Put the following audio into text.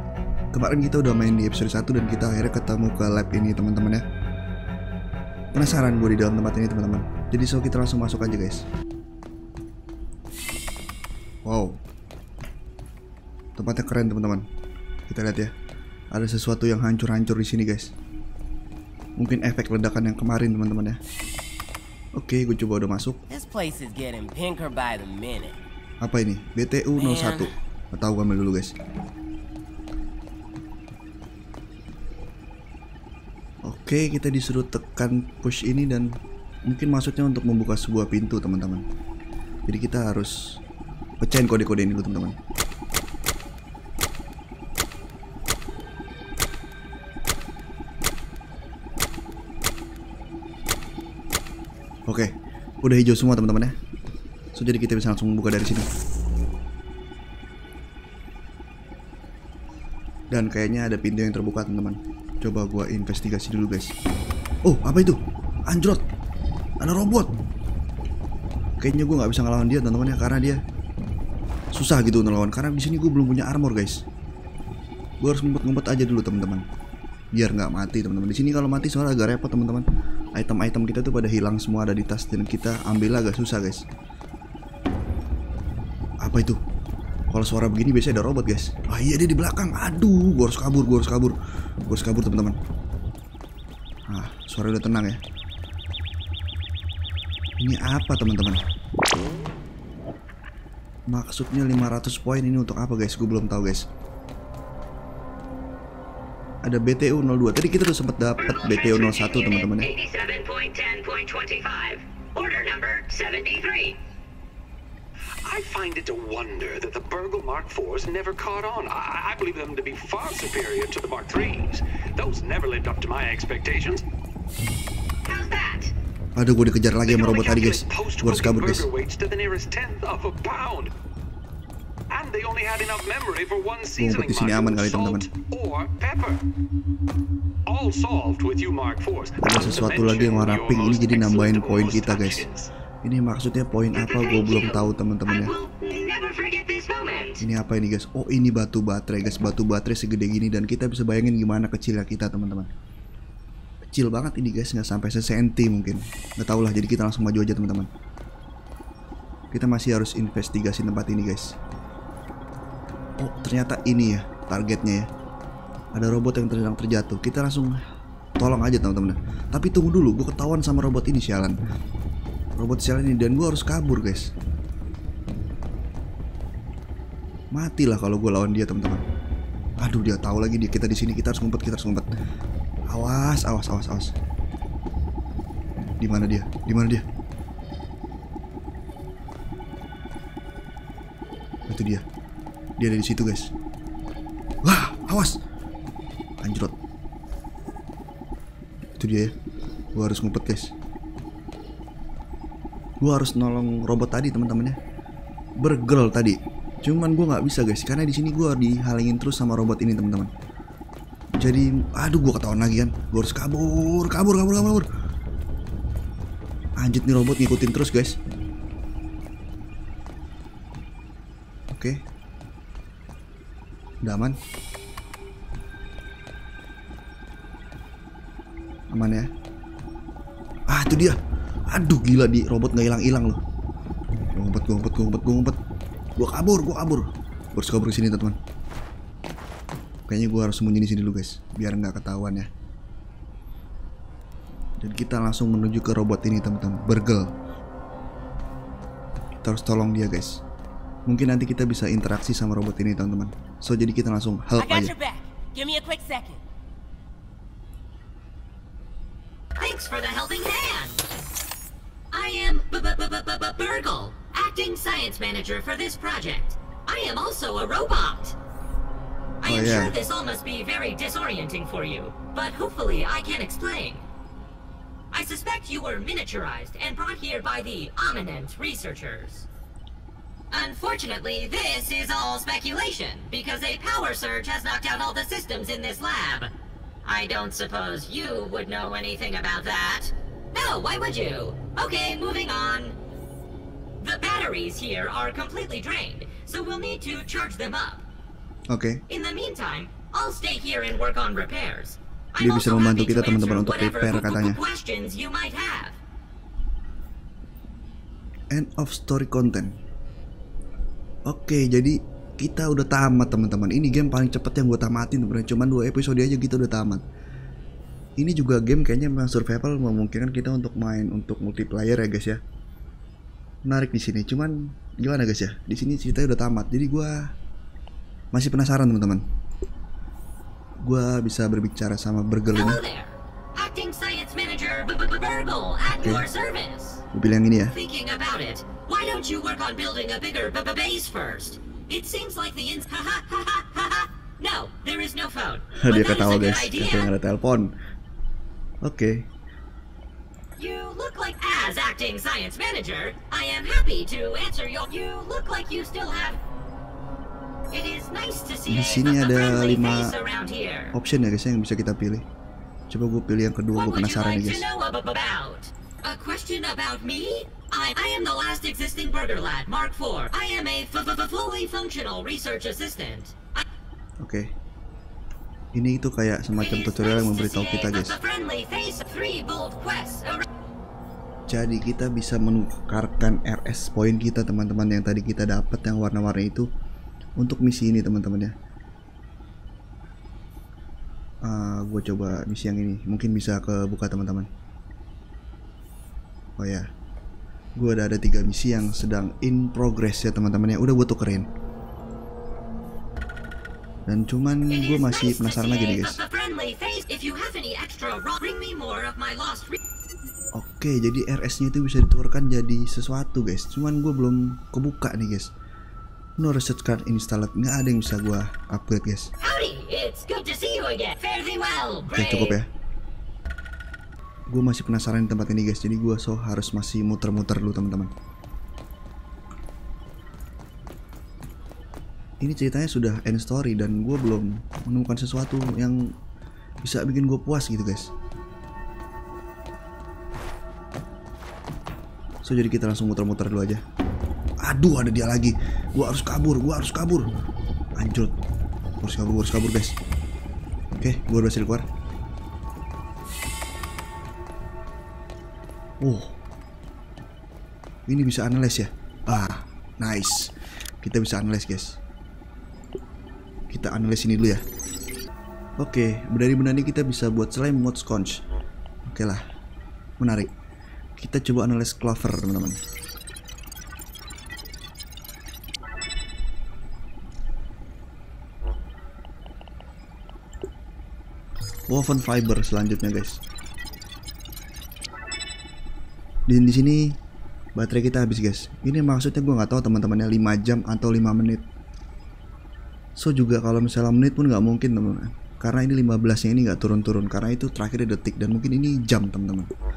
Kemarin kita udah main di episode 1 dan kita akhirnya ketemu ke lab ini teman-teman ya. Penasaran gue di dalam tempat ini teman-teman. Jadi so kita langsung masuk aja guys. Wow. Tempatnya keren teman-teman. Kita lihat ya. Ada sesuatu yang hancur-hancur di sini guys. Mungkin efek ledakan yang kemarin teman-teman ya Oke, gue coba udah masuk. Apa ini? BTU 01. Man. Nggak tahu gue ambil dulu guys. Oke, kita disuruh tekan push ini dan mungkin maksudnya untuk membuka sebuah pintu teman-teman. Jadi kita harus pecahin kode-kode ini dulu teman-teman. Udah hijau semua teman-teman ya. So jadi kita bisa langsung membuka dari sini. Dan kayaknya ada pintu yang terbuka teman-teman. Coba gua investigasi dulu guys. Oh apa itu? Anjrot. Ada robot. Kayaknya gua nggak bisa ngelawan dia teman-teman ya karena dia susah gitu ngelawan karena di sini gue belum punya armor guys. Gue harus ngumpet-ngumpet aja dulu teman-teman biar nggak mati teman-teman di sini kalau mati soalnya agak repot teman-teman item-item kita tuh pada hilang semua ada di tas dan kita ambil agak susah guys. Apa itu? Kalau suara begini biasanya ada robot guys. Ah iya dia di belakang. Aduh gua harus kabur gua harus kabur. Gua harus kabur teman-teman. Ah suara udah tenang ya. Ini apa teman-teman? Maksudnya 500 poin ini untuk apa guys? Gue belum tahu guys ada BTU 02 tadi kita tuh sempat dapat BTU 01 teman-teman ya 87.10.25. Order number 73. I find it a wonder that the Burgle Mark IVs never caught on. I, I believe them to be far superior to the Mark IIIs. Those never lived up to my expectations. How's that? aduh gue dikejar lagi sama robot tadi guys gue harus kabur guys they only had enough memory for one seasoning di sini aman kali, teman-teman. salt or pepper. All solved with you Mark IVs. ada sesuatu lagi yang warna pink ini jadi nambahin poin kita guys. ini maksudnya poin apa? Gue belum tahu teman-teman ya. Ini apa ini guys? Oh ini batu baterai guys. Batu baterai segede gini. Dan kita bisa bayangin gimana kecilnya kita teman-teman. Kecil banget ini guys. Nggak sampai sesenti mungkin. Nggak tahu lah. Jadi kita langsung maju aja teman-teman. Kita masih harus investigasi tempat ini guys oh ternyata ini ya targetnya ya. Ada robot yang sedang terjatuh. Kita langsung tolong aja teman-teman. Tapi tunggu dulu gue ketahuan sama robot ini sialan. Robot sialan ini dan gue harus kabur guys. Matilah kalau gue lawan dia teman-teman. Aduh dia tahu lagi dia kita di sini kita harus ngumpet kita harus ngumpet. Awas awas awas awas. Di mana dia? Di mana dia? Itu dia dia ada di situ guys. Wah awas. Anjrot. Itu dia ya. Gue harus ngumpet guys. Gue harus nolong robot tadi teman-teman ya. Bergel tadi. Cuman gue nggak bisa guys karena di sini gue dihalangin terus sama robot ini teman-teman. Jadi aduh gue ketahuan lagi kan. Gue harus kabur kabur kabur kabur kabur. Anjir nih robot ngikutin terus guys oke udah aman aman ya? Ah itu dia. Aduh gila di robot nggak hilang hilang loh. Gue ngumpet gue ngumpet gue ngumpet gue ngumpet. Gue kabur gue kabur. Gue harus kabur ke sini teman kayaknya gue harus sembunyi di sini dulu guys. Biar nggak ketahuan ya. Dan kita langsung menuju ke robot ini teman-teman. Burgle. Kita harus tolong dia guys. Mungkin nanti kita bisa interaksi sama robot ini teman-teman so jadi kita langsung I help I got aja your back. Give me a quick second. Thanks for the helping hand. I am B- B- B- B- B- Burgle, acting science manager for this project. I am also a robot. I Oh, am yeah. sure this all must be very disorienting for you, but hopefully I can explain. I suspect you were miniaturized and brought here by the Ominent researchers. Unfortunately, this is all speculation, because a power surge has knocked out all the systems in this lab. I don't suppose you would know anything about that. No, why would you? Okay, moving on. The batteries here are completely drained, so we'll need to charge them up. Okay. In the meantime, I'll stay here and work on repairs. Dia I'm bisa membantu kita, teman-teman, untuk repair katanya. questions you might have. End of story content. Oke, jadi kita udah tamat teman-teman. Ini game paling cepet yang gue tamatin sebenarnya. Cuman dua episode aja kita udah tamat. Ini juga game kayaknya memang survival memungkinkan kita untuk main untuk multiplayer ya guys ya. Menarik di sini. Cuman gimana guys ya? Di sini ceritanya udah tamat. Jadi gue masih penasaran teman-teman. Gue bisa berbicara sama Burger ini. At Okay. Gue pilih yang ini ya. Dia ketawa guys. Katanya nggak ada telepon. Oke. You look like as acting science manager. I am happy to answer your. You look like you still have. It is nice to see Di sini ada lima. Option ya guys yang bisa kita pilih. Coba gue pilih yang kedua. Gue penasaran nih to guys. A question about me? I, I am the last existing Burger Lad, Mark IV. I am a f- f- fully functional research assistant. I- Oke. Ini itu kayak semacam tutorial yang memberitahu kita guys. Jadi kita bisa menukarkan RS point kita teman-teman yang tadi kita dapat yang warna-warni itu untuk misi ini teman-teman ya. gue coba misi yang ini, mungkin bisa kebuka teman-teman. Oh ya, gue ada ada tiga misi yang sedang in progress ya teman-teman ya. Udah gue tukerin. Dan cuman gue masih penasaran lagi nih guys. Oke, jadi RS-nya itu bisa ditukarkan jadi sesuatu, guys. Cuman gue belum kebuka nih, guys. No research card installed. Nggak ada yang bisa gue upgrade, guys. Howdy, it's good to see you again. Fare thee well, Oke, cukup ya. Gue masih penasaran di tempat ini, guys. Jadi gue so harus masih muter-muter dulu, teman-teman. Ini ceritanya sudah end story dan gue belum menemukan sesuatu yang bisa bikin gue puas gitu, guys. So jadi kita langsung muter-muter dulu aja. Aduh ada dia lagi. Gua harus kabur, gua harus kabur. Anjut. Harus kabur, harus kabur guys. Oke, gua berhasil keluar. Oh. Ini bisa analis ya? Ah, nice. Kita bisa analis guys. Kita analis ini dulu ya. Oke, dari benda ini kita bisa buat slime mod sconge. Oke lah, menarik. Kita coba analis clover teman-teman. Woven fiber selanjutnya guys. Di di sini baterai kita habis guys. Ini maksudnya gue nggak tahu teman-temannya 5 jam atau 5 menit. So juga kalau misalnya menit pun nggak mungkin teman-teman. Karena ini 15 nya ini nggak turun-turun karena itu terakhirnya detik dan mungkin ini jam teman-teman.